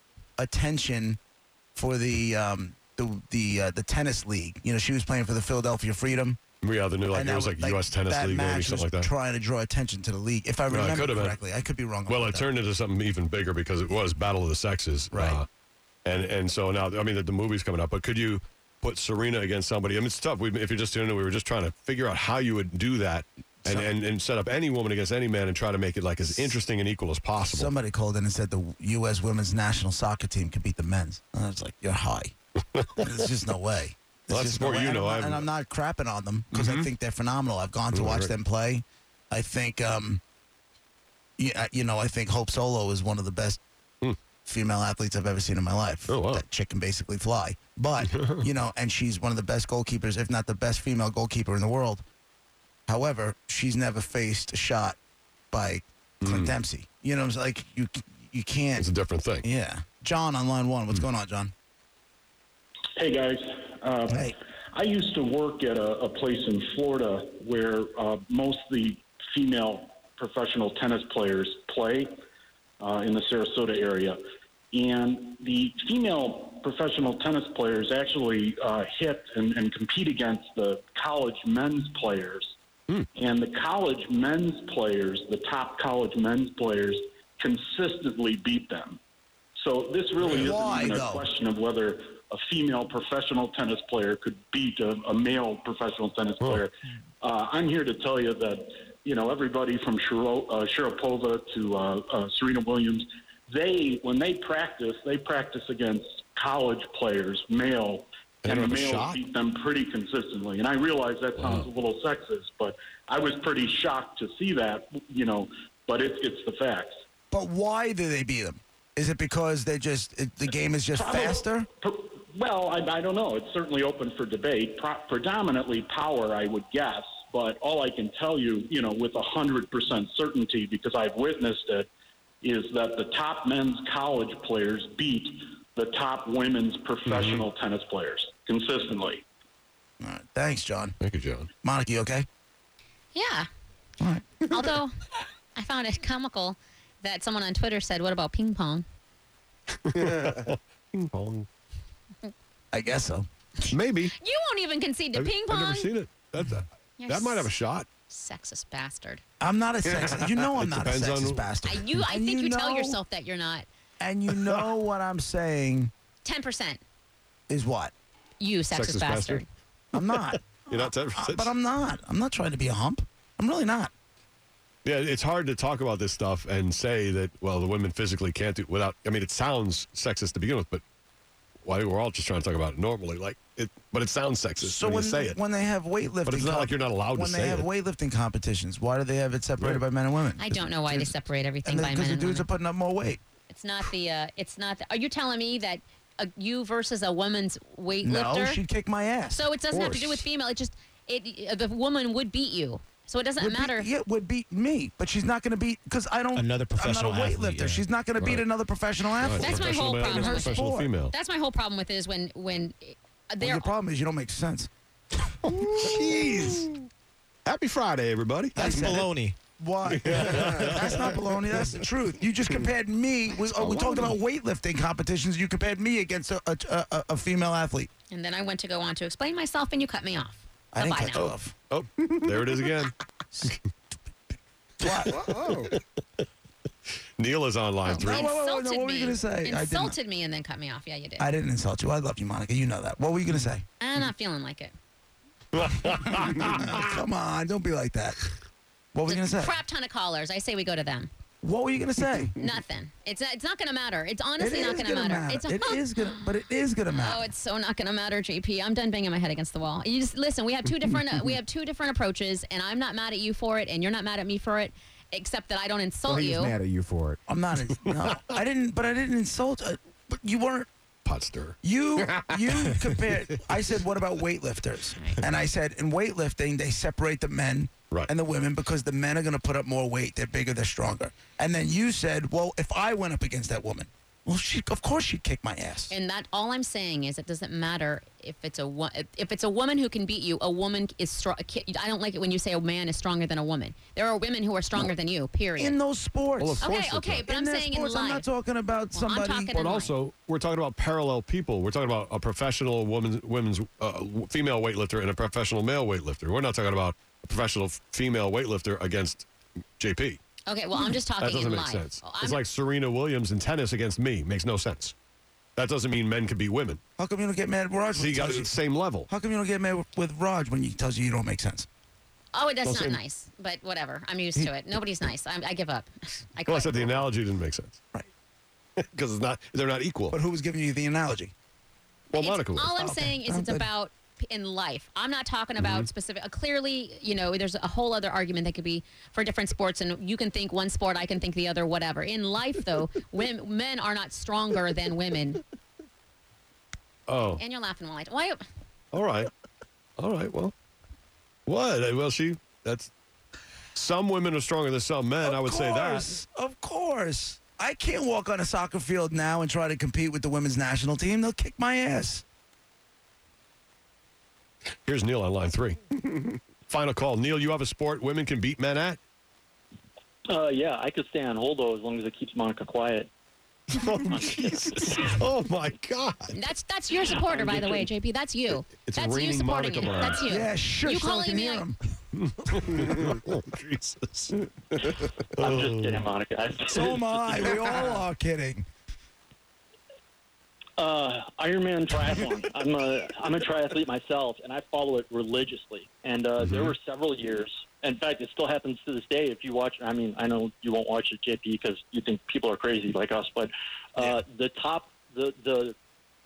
attention for the um, the the uh, the tennis league. You know, she was playing for the Philadelphia Freedom. Yeah, the new, like, and it that was like, U.S. Tennis that League, match maybe something was like that. Trying to draw attention to the league, if I it remember could've been. correctly. I could be wrong. Well, about it that. turned into something even bigger because it was Battle of the Sexes, uh, Right. and and so now, I mean, the, the movie's coming up, but could you put Serena against somebody? I mean, it's tough. We, if you're just doing it, we were just trying to figure out how you would do that, and, and and set up any woman against any man and try to make it like as interesting and equal as possible. Somebody called in and said the U.S. women's national soccer team could beat the men's. And I was like, you're high. There's just no way. Well, that's There's just no more way. you And I'm know. not- I've- and I'm not crapping on them because I think they're phenomenal. I've gone to Right, watch right. them play. I think, um, yeah, you know, I think Hope Solo is one of the best female athletes I've ever seen in my life. Hmm. Oh, wow. That chick can basically fly. But, you know, and she's one of the best goalkeepers, if not the best female goalkeeper in the world. However, she's never faced a shot by Clint Dempsey. You know, what I'm saying? like you you Hmm. it's can't. a Hmm. different thing. Yeah, John on line one. What's going on, John? Hey guys. Uh, Hey. I used to work at a, a place in Florida where uh, most of the female professional tennis players play uh, in the Sarasota area. And the female professional tennis players actually uh, hit and, and compete against the college men's players. Hmm. And the college men's players, the top college men's players, consistently beat them. So this really isn't Why, even a though? question of whether a female professional tennis player could beat a, a male professional tennis player. Uh, I'm here to tell you that you know everybody from Shiro, uh, Sharapova to uh, uh, Serena Williams, they when they practice, they practice against college players, male, They don't and the have a shot? males beat them pretty consistently. And I realize that sounds a little sexist, but I was pretty shocked to see that. You know, but it, it's the facts. But why do they beat them? Is it because they just it, the game is just Probably- faster? pr- Well, I, I don't know. It's certainly open for debate. Pro- predominantly power, I would guess. But all I can tell you, you know, with 100% certainty, because I've witnessed it, is that the top men's college players beat the top women's professional tennis players consistently. All right, thanks, John. Thank you, John. Monica, you okay? Yeah. All right. Although I found it comical that someone on Twitter said, "What about ping pong?" I guess so. Maybe You won't even concede to I've, ping I've pong. never seen it. That, that, You're that might have a s- shot. Sexist bastard. I'm not a sexist. You know I'm not a depends on- sexist bastard. I, you, I And think you, tell know- yourself that you're not. And you know what I'm saying Ten percent. is what? You sexist, Sexist bastard. bastard. I'm not. You're not ten Uh, but I'm not. I'm not trying to be a hump. I'm really not. Yeah, it's hard to talk about this stuff and say that well the women physically can't do without. I mean, it sounds sexist to begin with, but why we're all just trying to talk about it normally, like it. But it sounds sexist So when, when you say it. when they have weightlifting, But it's not like you're not allowed to When they say have it. weightlifting competitions, why do they have it separated Right. by men and women? I don't know why they separate everything And by because men the and dudes women. are putting up more weight. It's not the. Uh, it's not. The, are you telling me that a, you versus a woman's weightlifter? No, she'd kick my ass. so it doesn't have to do course. with female. It just it uh, the woman would beat you. So it doesn't would matter. Beat, yeah, would beat me, but she's not going to beat because I don't. Another professional I'm not a weightlifter. athlete, yeah. She's not going to beat Right. another professional athlete. That's my Professional whole male problem against with it. Professional Sport. female. That's my whole problem with it is when when uh, Well, they're your problem is you don't make sense. Jeez. Happy Friday, everybody. That's baloney. Why? that's not baloney. That's the truth. You just compared me. We, oh, we talked about weightlifting competitions. You compared me against a, a, a, a female athlete. and then I went to go on to explain myself and you cut me off. I didn't Goodbye cut now. you off. Oh, there it is again. What? Neil is on line You three. Whoa, whoa, whoa, no, Oh, insulted what were me. you gonna say? I did not. Insulted me and then cut me off. Yeah, you did. I didn't insult you. I love you, Monica. You know that. What were you going to say? I'm not feeling like it. Come on, don't be like that. What were you going to say? Ah. Crap ton of callers. I say we go to them. What were you going to say? Nothing. It's it's not going to matter. It's It honestly is not going going to to matter. matter. It's It is going to, but it is going to Oh, matter. it's so not going to matter, JP. I'm done banging my head against the wall. You just listen. We have two different uh, we have two different approaches, and I'm not mad at you for it, and you're not mad at me for it, except that I don't insult Well, he's you. mad at you for it. I'm not. ins- No, I didn't. But I didn't insult. Uh, but you weren't. Pot stir. You you compared. I said, what about weightlifters? And I said, in weightlifting, they separate the men Right. and the women because the men are going to put up more weight. They're bigger, they're stronger. And then you said, well, if I went up against that woman, well, she of course she'd kick my ass. And that all I'm saying is it doesn't matter if it's a wo- if it's a woman who can beat you. A woman is strong. I don't like it when you say a man is stronger than a woman. There are women who are stronger than you. Period. in those sports. Well, of course. okay, they're okay, not. but in I'm their saying in sports, life. I'm not talking about Well, I'm somebody. talking But also, we're talking about parallel people. We're talking about a professional woman, women's uh, w- female weightlifter and a professional male weightlifter. We're not talking about a professional f- female weightlifter against JP. okay, well I'm just talking That doesn't in make life. sense. Well, It's I'm- like Serena Williams in tennis against me. Makes no sense. That doesn't mean men can beat women. how come you don't get mad with Raj? See, When he you got it tells you, at the same level. how come you don't get mad with, with Raj when he tells you you don't make sense? oh, that's Well, not same- nice. But whatever, I'm used to it. Nobody's nice. I'm, I give up. I Well, I quit. said the analogy didn't make sense Right. because it's not. They're not equal. But who was giving you the analogy? well, It's- Monica was. All I'm Okay. saying is I'm it's good. about p- in life. I'm not talking about Mm-hmm. specific. Uh, clearly, you know, there's a whole other argument that could be for different sports, and you can think one sport, I can think the other, whatever. In life, though, women, men are not stronger than women. Oh, And you're laughing while I why. all right, all right. Well, what? Uh, Well, she. That's. Some women are stronger than some men. I would say that. that. Of course. I can't walk on a soccer field now and try to compete with the women's national team. They'll kick my ass. Here's Neil on line three. Final call, Neil. You have a sport women can beat men at. Uh, yeah, I could stay on Holdo as long as it keeps Monica quiet. Oh Jesus! Oh my God! That's that's your supporter, by the way, JP. That's you. It's that's you raining supporting Monica it. Brown. That's you. Yeah, sure. You so I calling can me hear like- 'em. Oh, Jesus! I'm just kidding, Monica. So am I. We all are kidding. Uh, Ironman triathlon. I'm a I'm a triathlete myself, and I follow it religiously. And uh, there were several years. In fact, it still happens to this day. If you watch, I mean, I know you won't watch it, JP, because you think people are crazy like us. But uh, the top, the the